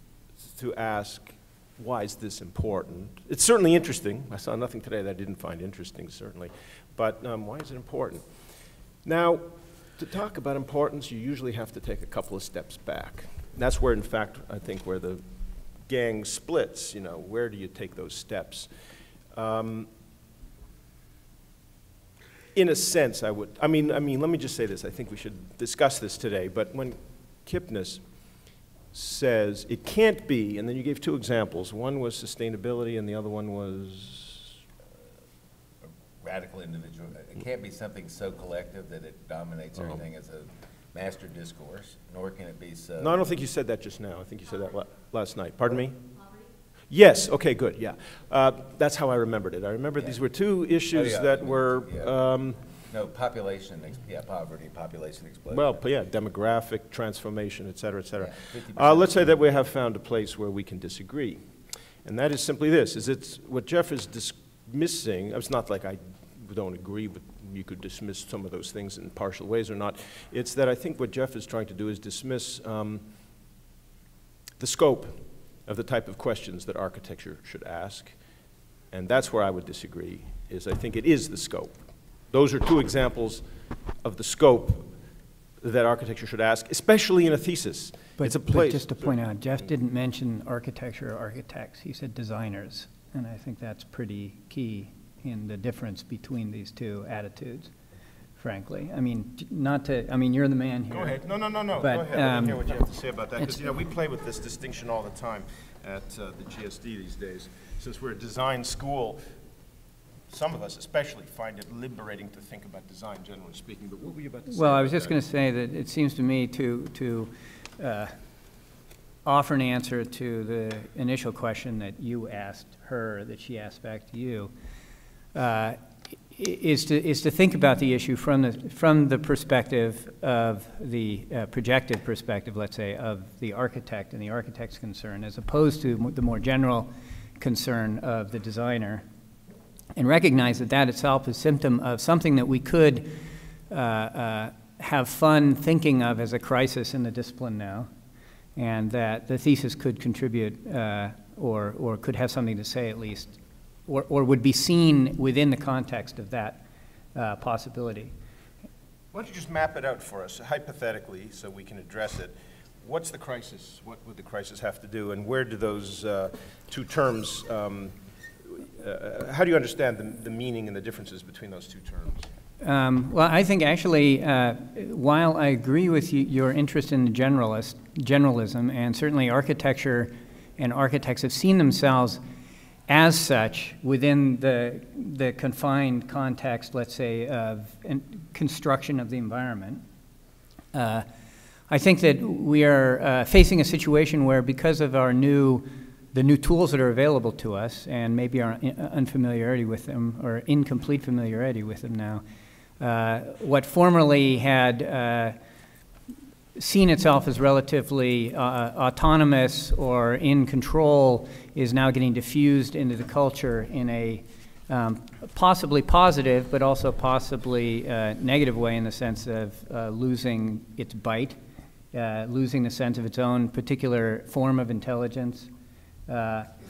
to ask, why is this important? It's certainly interesting. I saw nothing today that I didn't find interesting, certainly. But um, why is it important? Now, to talk about importance, you usually have to take a couple of steps back. That's where, in fact, I think where the gang splits. You know, where do you take those steps? Um, in a sense, I would. I mean, I mean, let me just say this. I think we should discuss this today. But when Kipnis says it can't be, and then you gave two examples. One was sustainability, and the other one was Radical individual, it can't be something so collective that it dominates Oh. everything as a master discourse, nor can it be so. No, I don't think you said that just now. I think you said that la- last night. Pardon me? Yes, okay, good, yeah. Uh, That's how I remembered it. I remembered these were two issues yeah, that were, yeah. um, No, population, ex- yeah, poverty, population explosion. well, yeah, demographic transformation, et cetera, et cetera. Yeah, 50%. Uh, Let's say that we have found a place where we can disagree. And that is simply this, is it's, what Jeff is dismissing, it's not like I don't agree with, you could dismiss some of those things in partial ways or not. It's that I think what Jeff is trying to do is dismiss um, the scope of the type of questions that architecture should ask. And that's where I would disagree, is I think it is the scope. Those are two examples of the scope that architecture should ask, especially in a thesis. But, It's a but just to point out, Jeff didn't mention architecture or architects, he said designers. And I think that's pretty key in the difference between these two attitudes. Frankly. I mean, not to, I mean, you're the man here. Go ahead. No, no, no, no. But, Go ahead. Um, me hear what you have to say about that. Because, you know, we play with this distinction all the time at uh, the GSD these days. Since we're a design school, some of us especially find it liberating to think about design, generally speaking. But what were you about to say? Well, I was just going to say that it seems to me to, to uh, offer an answer to the initial question that you asked her, that she asked back to you, uh, i- is to, is to think about the issue from the, from the perspective of the uh, projected perspective, let's say, of the architect and the architect's concern, as opposed to the more general concern of the designer and recognize that that itself is symptom of something that we could uh, uh, have fun thinking of as a crisis in the discipline now, and that the thesis could contribute uh, or, or could have something to say at least, or, or would be seen within the context of that uh, possibility. Why don't you just map it out for us hypothetically so we can address it? What's the crisis? What would the crisis have to do? And where do those uh, two terms, um, uh, how do you understand the, the meaning and the differences between those two terms? Um, Well, I think actually, uh, while I agree with you, your interest in the generalist, generalism, and certainly architecture and architects have seen themselves as such within the, the confined context, let's say, of construction of the environment, uh, I think that we are uh, facing a situation where because of our new, the new tools that are available to us, and maybe our in- unfamiliarity with them, or incomplete familiarity with them now, uh, what formerly had uh, seen itself as relatively uh, autonomous or in control is now getting diffused into the culture in a um, possibly positive, but also possibly uh, negative way in the sense of uh, losing its bite, uh, losing the sense of its own particular form of intelligence. Uh,